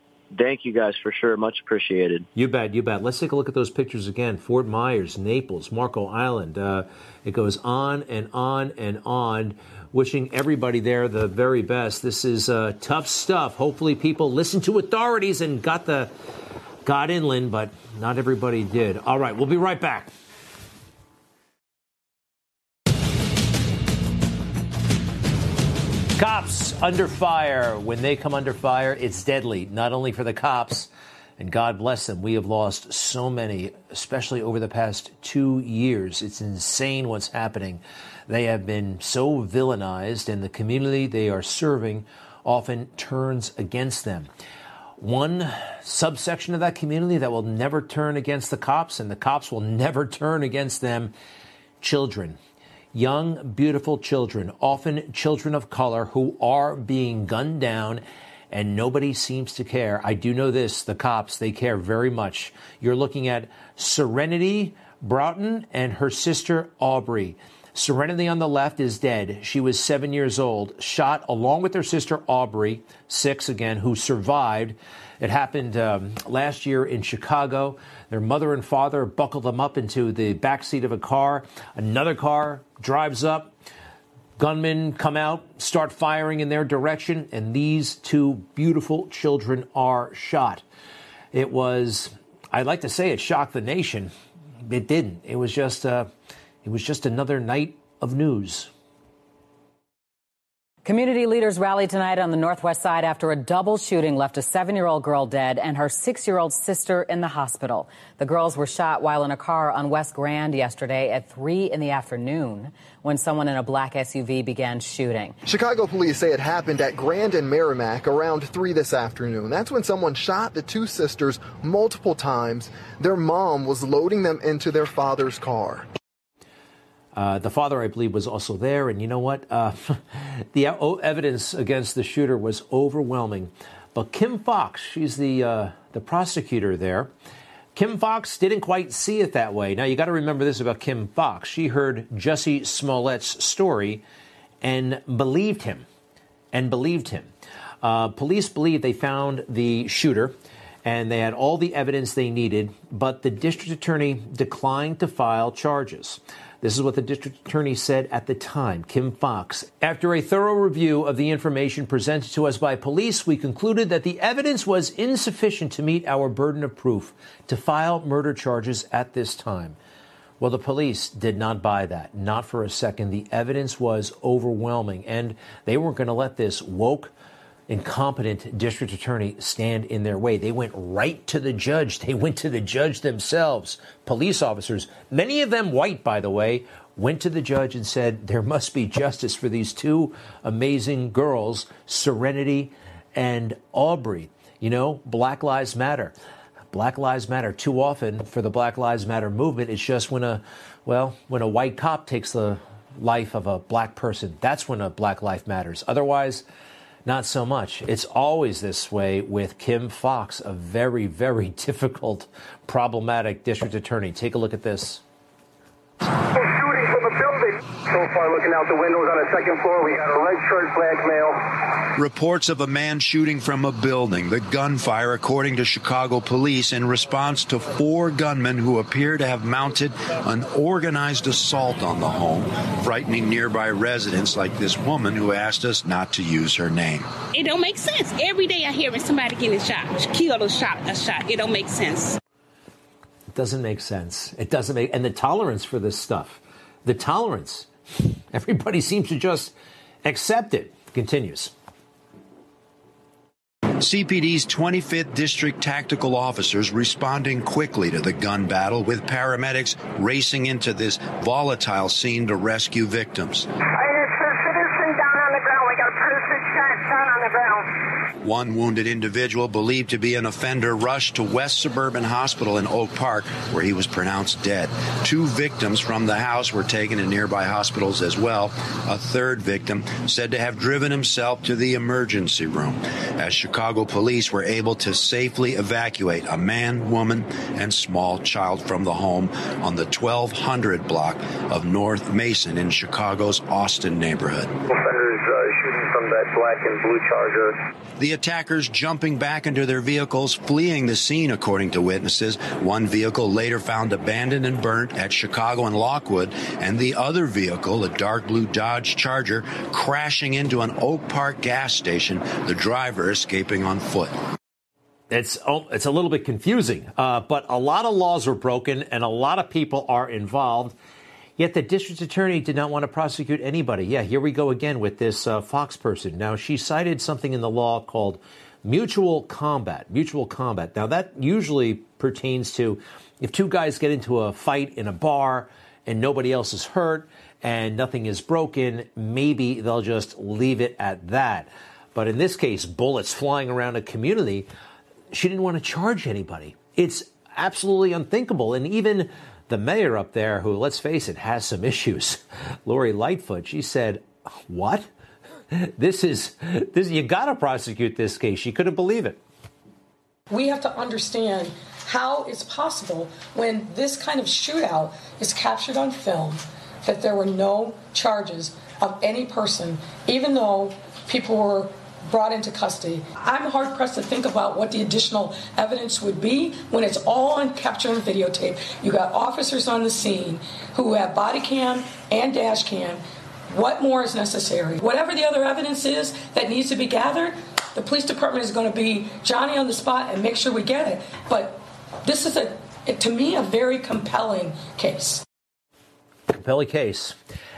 Thank you guys for sure. Much appreciated. You bet. You bet. Let's take a look at those pictures again. Fort Myers, Naples, Marco Island. Uh, it goes on and on and on wishing everybody there the very best. This is uh, tough stuff. Hopefully, people listened to authorities and got the got inland, but not everybody did. All right, we'll be right back. Cops under fire. When they come under fire, it's deadly, not only for the cops, and God bless them. We have lost so many, especially over the past two years. It's insane what's happening. They have been so villainized, and the community they are serving often turns against them. one subsection of that community that will never turn against the cops, and the cops will never turn against them children. Young, beautiful children, often children of color, who are being gunned down, and nobody seems to care. I do know this the cops, they care very much. You're looking at Serenity Broughton and her sister Aubrey. Serenity on the left is dead. She was seven years old, shot along with her sister Aubrey, six again, who survived. It happened um, last year in Chicago. Their mother and father buckled them up into the back seat of a car. Another car drives up. Gunmen come out, start firing in their direction, and these two beautiful children are shot. It was, I'd like to say it shocked the nation. It didn't. It was just, uh, it was just another night of news. Community leaders rallied tonight on the Northwest Side after a double shooting left a seven year old girl dead and her six year old sister in the hospital. The girls were shot while in a car on West Grand yesterday at 3 in the afternoon when someone in a black SUV began shooting. Chicago police say it happened at Grand and Merrimac around 3 this afternoon. That's when someone shot the two sisters multiple times. Their mom was loading them into their father's car. Uh, the father, I believe, was also there. And you know what? Uh, the evidence against the shooter was overwhelming. But Kim Foxx, she's the, uh, the prosecutor there. Kim Foxx didn't quite see it that way. Now, you got to remember this about Kim Foxx. She heard Jussie Smollett's story and believed him. And believed him. Uh, police believe they found the shooter and they had all the evidence they needed, but the district attorney declined to file charges. This is what the district attorney said at the time, Kim Foxx. After a thorough review of the information presented to us by police, we concluded that the evidence was insufficient to meet our burden of proof to file murder charges at this time. Well, the police did not buy that, not for a second. The evidence was overwhelming, and they weren't going to let this woke, incompetent district attorney stand in their way. They went right to the judge. They went to the judge themselves. Police officers, many of them white, by the way, went to the judge and said, There must be justice for these two amazing girls, Serenity and Aubrey. You know, Black Lives Matter. Black Lives Matter. Too often for the Black Lives Matter movement, it's just when a, well, when a white cop takes the life of a black person, that's when a black life matters. Otherwise, not so much. It's always this way with Kim Foxx, a very, very difficult, problematic district attorney. Take a look at this. Shooting from a building. So far, looking out the windows on the second floor, we got a red shirt, black male. Reports of a man shooting from a building. The gunfire, according to Chicago police, in response to four gunmen who appear to have mounted an organized assault on the home, frightening nearby residents like this woman who asked us not to use her name. It don't make sense. Every day I hear somebody getting shot, killed or shot, a shot. It don't make sense. It doesn't make sense. It doesn't make, and the tolerance for this stuff, the tolerance, everybody seems to just accept it. Continues. CPD's 25th District tactical officers responding quickly to the gun battle with paramedics racing into this volatile scene to rescue victims. One wounded individual believed to be an offender rushed to West Suburban Hospital in Oak Park, where he was pronounced dead. Two victims from the house were taken to nearby hospitals as well. A third victim said to have driven himself to the emergency room. As Chicago police were able to safely evacuate a man, woman, and small child from the home on the 1200 block of North Mason in Chicago's Austin neighborhood. Offenders uh, shooting from that black and blue charger. The attackers jumping back into their vehicles, fleeing the scene, according to witnesses. One vehicle later found abandoned and burnt at Chicago and Lockwood, and the other vehicle, a dark blue Dodge Charger, crashing into an Oak Park gas station, the driver escaping on foot. It's oh, it's a little bit confusing, uh, but a lot of laws were broken and a lot of people are involved. Yet the district attorney did not want to prosecute anybody. Yeah, here we go again with this uh, Foxx person. Now, she cited something in the law called mutual combat. Mutual combat. Now, that usually pertains to if two guys get into a fight in a bar and nobody else is hurt and nothing is broken, maybe they'll just leave it at that. But in this case, bullets flying around a community, she didn't want to charge anybody. It's absolutely unthinkable. And even the mayor up there, who, let's face it, has some issues, Lori Lightfoot, she said, What? This is, this, you got to prosecute this case. She couldn't believe it. We have to understand how it's possible when this kind of shootout is captured on film that there were no charges of any person, even though people were brought into custody. I'm hard pressed to think about what the additional evidence would be when it's all on capture and videotape. You got officers on the scene who have body cam and dash cam. What more is necessary? Whatever the other evidence is that needs to be gathered, the police department is going to be Johnny on the spot and make sure we get it. But this is a, to me, a very compelling case. Compelling case.